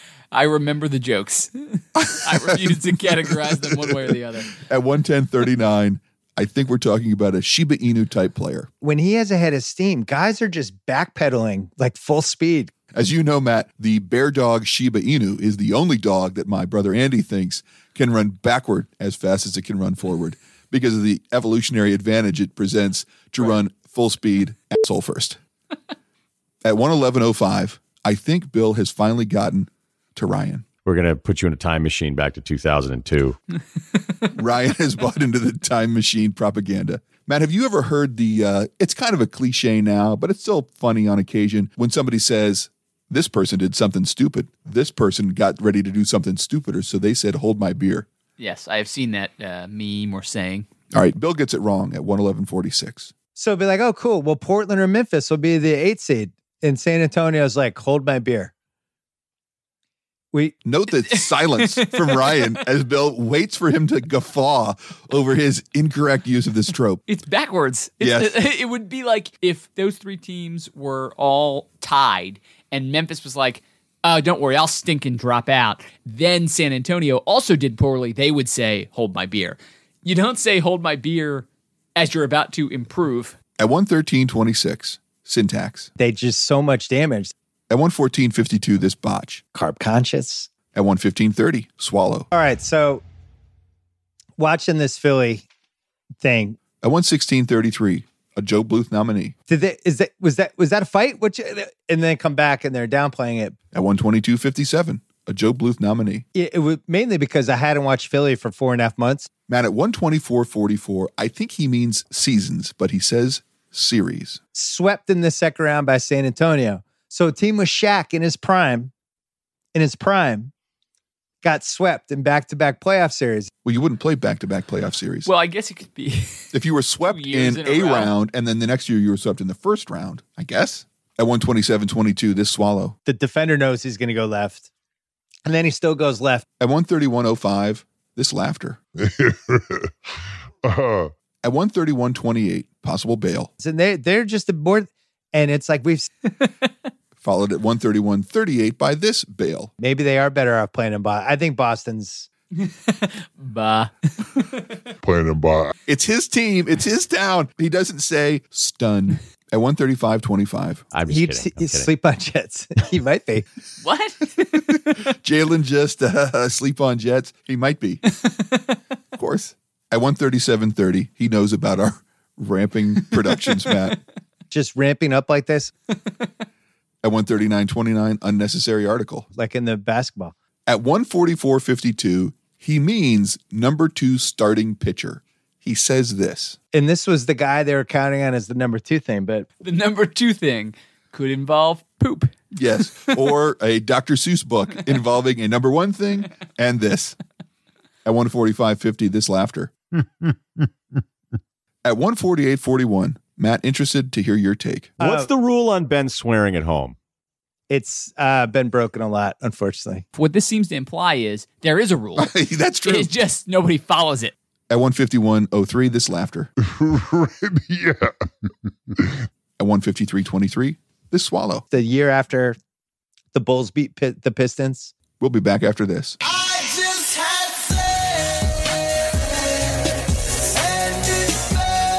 I remember the jokes. I refuse to categorize them one way or the other. At 110.39, I think we're talking about a Shiba Inu type player. when he has a head of steam, guys are just backpedaling like full speed. As you know, Matt, the bear dog Shiba Inu is the only dog that my brother Andy thinks can run backward as fast as it can run forward because of the evolutionary advantage it presents to run full speed asshole first. At 111.05, I think Bill has finally gotten to Ryan. We're going to put you in a time machine back to 2002. Ryan has bought into the time machine propaganda. Matt, have you ever heard the? Uh, it's kind of a cliche now, but it's still funny on occasion when somebody says, "This person did something stupid. This person got ready to do something stupider, so they said, hold my beer.'" Yes, I have seen that uh, meme or saying. All right, Bill gets it wrong at one eleven forty six. So it'd be like, oh, cool. Well, Portland or Memphis will be the eight seed. And San Antonio's like, hold my beer. We Note the silence from Ryan as Bill waits for him to guffaw over his incorrect use of this trope. It's backwards. It's, Yes. It would be like if those three teams were all tied and Memphis was like, oh, don't worry, I'll stink and drop out. Then San Antonio also did poorly. They would say, hold my beer. You don't say, hold my beer as you're about to improve. At one thirteen twenty six, syntax. they just so much damage. At one fourteen fifty two, this botch. Carb conscious. At one fifteen thirty, swallow. All right. So watching this Philly thing, At 116.33, a Joe Bluth nominee. did they is that was that was that a fight? Which and then come back and they're downplaying it. At 122.57, a Joe Bluth nominee. It, it was mainly because I hadn't watched Philly for four and a half months. Matt, at 124.44, I think he means seasons, but he says series. Swept in the second round by San Antonio. So a team with Shaq in his prime, in his prime, got swept in back to back playoff series. Well, you wouldn't play back-to-back playoff series. Well, I guess it could be. if you were swept two years in, in a, a round. row. and then the next year you were swept in the first round, I guess. At 127.22, this swallow. The defender knows he's gonna go left. And then he still goes left. At 131.05, this laughter. uh, At 131.28, possible bail. And they they're just aboard and it's like we've Followed at 131.38 by this bail. maybe they are better off playing in Boston. I think Boston's Bah. playing him by. It's his team. It's his town. He doesn't say stun at 135.25. I'm just he'd kidding. s- I'm kidding. sleep on jets. he might be. What? Jalen just uh, sleep on Jets. He might be. of course. At 137.30, he knows about our ramping productions, Matt. Just ramping up like this, At 139.29, unnecessary article. like in the basketball. At 144.52, he means number two starting pitcher. He says this. And this was the guy they were counting on as the number two thing, but the number two thing could involve poop. Yes. Or a Dr. Seuss book involving a number one thing and this. At 145.50, this laughter. At 148.41, Matt, interested to hear your take. What's Uh, the rule on Ben swearing at home? it's uh, been broken a lot, unfortunately. What this seems to imply is there is a rule. That's true. It's just nobody follows it. At 151.03, this laughter. yeah. At 153.23, this swallow. The year after the Bulls beat Pit- the Pistons, We'll be back after this.